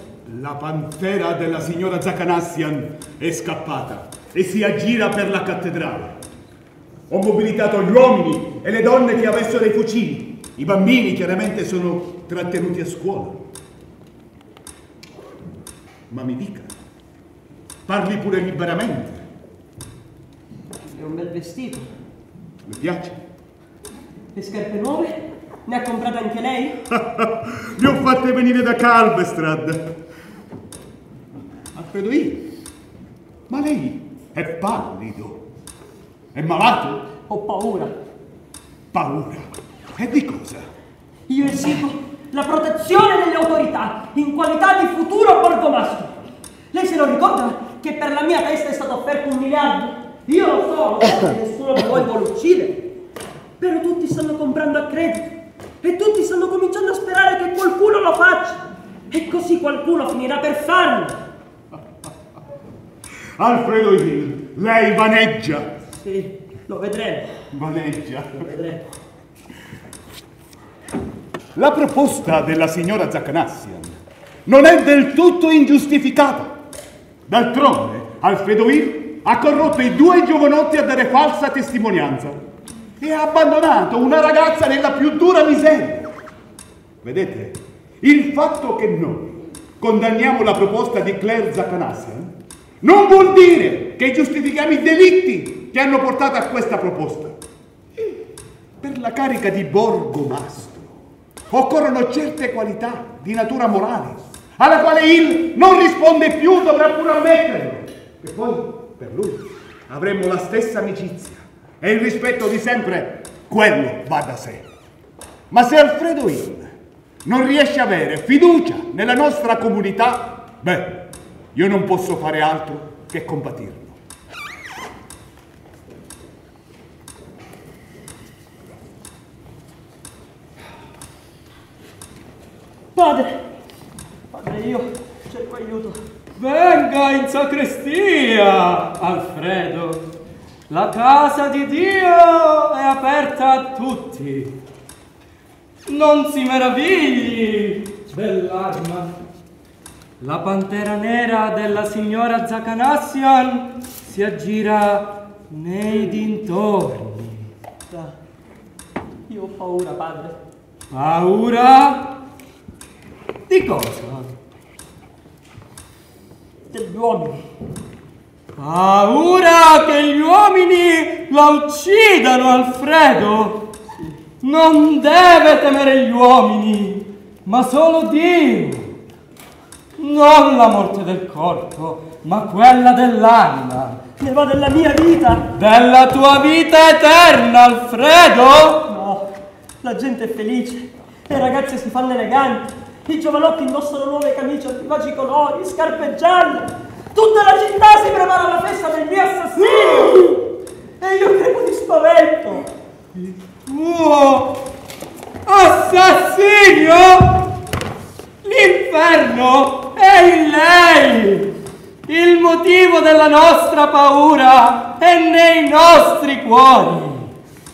La pantera della signora Zacanassian è scappata e si aggira per la cattedrale. Ho mobilitato gli uomini e le donne che avessero i fucili. I bambini chiaramente sono trattenuti a scuola. Ma mi dica, parli pure liberamente. È un bel vestito. Mi piace? Le scarpe nuove? Ne ha comprate anche lei? Le ho fatte venire da Calvestrad. Alfredo io. Ma lei è pallido. È malato? Ho paura. Paura. E di cosa? Io esigo la protezione delle autorità in qualità di futuro borgomastro. Lei se lo ricorda che per la mia testa è stato offerto un miliardo? Io lo so, lo so che nessuno di voi vuole uccidere. Però tutti stanno comprando a credito e tutti stanno cominciando a sperare che qualcuno lo faccia. E così qualcuno finirà per farlo. Alfredo Hill, lei vaneggia. Sì, lo vedremo, Vaneggia. lo vedremo. La proposta della signora Zaccanassian non è del tutto ingiustificata. D'altronde, Alfredo Hill ha corrotto i due giovanotti a dare falsa testimonianza e ha abbandonato una ragazza nella più dura miseria. Vedete, Il fatto che noi condanniamo la proposta di Claire Zaccanassian non vuol dire che giustifichiamo i delitti che hanno portato a questa proposta. Per la carica di borgomastro occorrono certe qualità di natura morale, alla quale il non risponde più dovrà pure ammetterlo. E poi, per lui, avremmo la stessa amicizia e il rispetto di sempre, quello va da sé. Ma se Alfredo Hill non riesce a avere fiducia nella nostra comunità, beh, io non posso fare altro che compatirlo. Padre, padre, io cerco aiuto. Venga in sacrestia, Alfredo. La casa di Dio è aperta a tutti. Non si meravigli dell'arma. La pantera nera della signora Zacanassian si aggira nei dintorni. Io ho paura, padre. Paura? Di cosa? Degli uomini. Paura che gli uomini la uccidano, Alfredo? Non deve temere gli uomini, ma solo Dio. Non la morte del corpo, ma quella dell'anima. Ne va della mia vita. Della tua vita eterna, Alfredo? No, la gente è felice. Le ragazze si fanno eleganti. I giovanotti indossano nuove camicie a vivaci colori, scarpe gialle. Tutta la città si prepara alla festa del mio assassino. E io credo di spavento. Tuo assassinio? L'inferno è in lei! Il motivo della nostra paura è nei nostri cuori.